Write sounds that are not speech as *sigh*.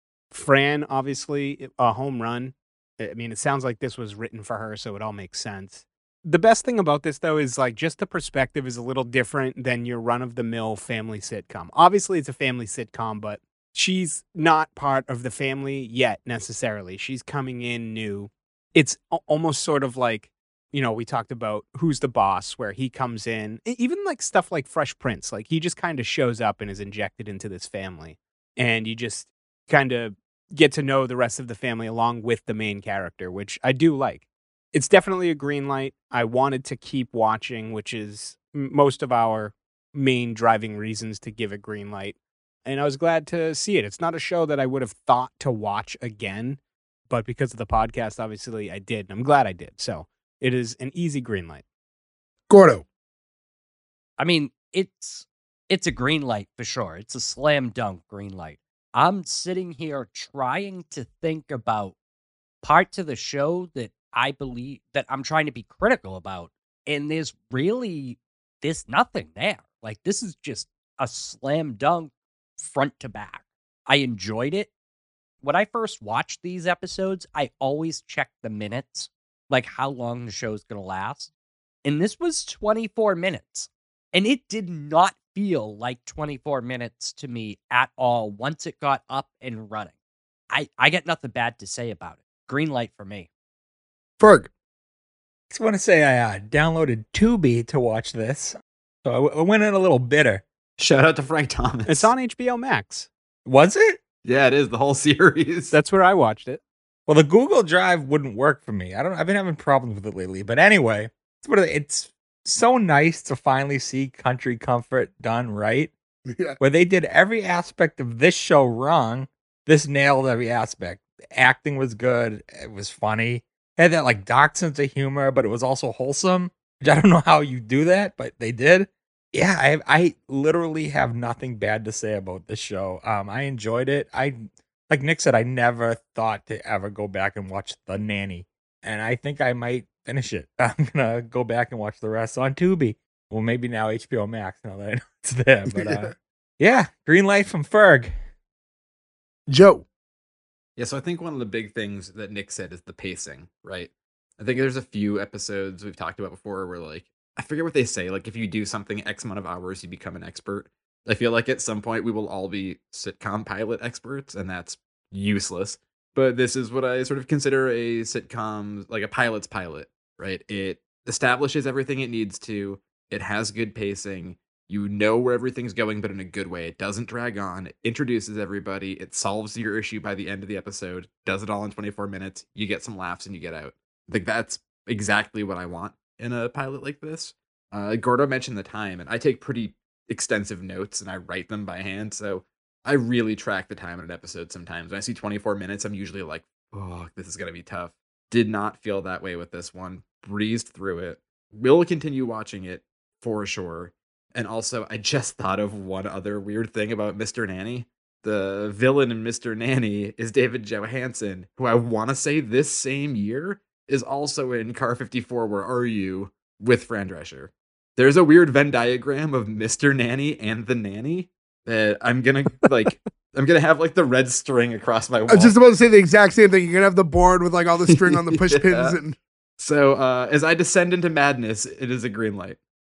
Fran, obviously, a home run. I mean, it sounds like this was written for her, so it all makes sense. The best thing about this, though, is like just the perspective is a little different than your run of the mill family sitcom. Obviously, it's a family sitcom, but she's not part of the family yet necessarily. She's coming in new. It's al- almost sort of like, you know, we talked about who's the boss, where he comes in, E- even like stuff like Fresh Prince. Like he just kind of shows up and is injected into this family. And you just kind of get to know the rest of the family along with the main character, which I do like. It's definitely a green light. I wanted to keep watching, which is m- most of our main driving reasons to give a green light. And I was glad to see it. It's not a show that I would have thought to watch again, but because of the podcast, obviously I did. And I'm glad I did. So it is an easy green light. Gordo. *laughs* I mean, it's it's a green light for sure. It's a slam dunk green light. I'm sitting here trying to think about parts of the show that I believe that I'm trying to be critical about, and there's really there's nothing there. Like this is just a slam dunk front to back. I enjoyed it. When I first watched these episodes, I always checked the minutes, like how long the show's going to last. And this was 24 minutes. And it did not feel like 24 minutes to me at all once it got up and running. I, I got nothing bad to say about it. Green light for me. Ferg. just want to say I uh, downloaded Tubi to watch this, so I, w- I went in a little bitter. Shout out to Frank *laughs* Thomas. It's on HBO Max. Was it? Yeah, it is the whole *laughs* series. That's where I watched it. Well, the Google Drive wouldn't work for me. I don't. I've been having problems with it lately. But anyway, it's what it- it's so nice to finally see Country Comfort done right, Yeah. where they did every aspect of this show wrong. This nailed every aspect. The acting was good. It was funny. It had that like dark sense of humor, but it was also wholesome. Which I don't know how you do that, but they did. Yeah, I I literally have nothing bad to say about this show. Um, I enjoyed it. I like Nick said, I never thought to ever go back and watch The Nanny. and I think I might finish it. *laughs* I'm gonna go back and watch the rest on Tubi. Well, maybe now HBO Max. Now that I know it's there, but uh, yeah, green light from Ferg. Joe. Yeah, so I think one of the big things that Nick said is the pacing, right? I think there's a few episodes we've talked about before where like I forget what they say, like if you do something X amount of hours, you become an expert. I feel like at some point we will all be sitcom pilot experts, and that's useless. But this is what I sort of consider a sitcom, like a pilot's pilot, right? It establishes everything it needs to. It has good pacing. You know where everything's going, but in a good way. It doesn't drag on. It introduces everybody. It solves your issue by the end of the episode. Does it all in 24 minutes. You get some laughs and you get out. Like that's exactly what I want in a pilot like this. Uh, Gordo mentioned the time, and I take pretty extensive notes and I write them by hand. So I really track the time in an episode sometimes. When I see 24 minutes, I'm usually like, oh, this is going to be tough. Did not feel that way with this one. Breezed through it. Will continue watching it for sure. And also, I just *laughs* thought of one other weird thing about Mr. Nanny. The villain in Mr. Nanny is David Johansen, who I want to say this same year is also in Car 54 Where Are You with Fran Drescher. There's a weird Venn diagram of Mr. Nanny and the nanny that I'm gonna *laughs* like I'm gonna have like the red string across my wall. I was just about to say the exact same thing. You're gonna have the board with like all the string on the push pins Yeah. and So uh as I descend into madness, it is a green light.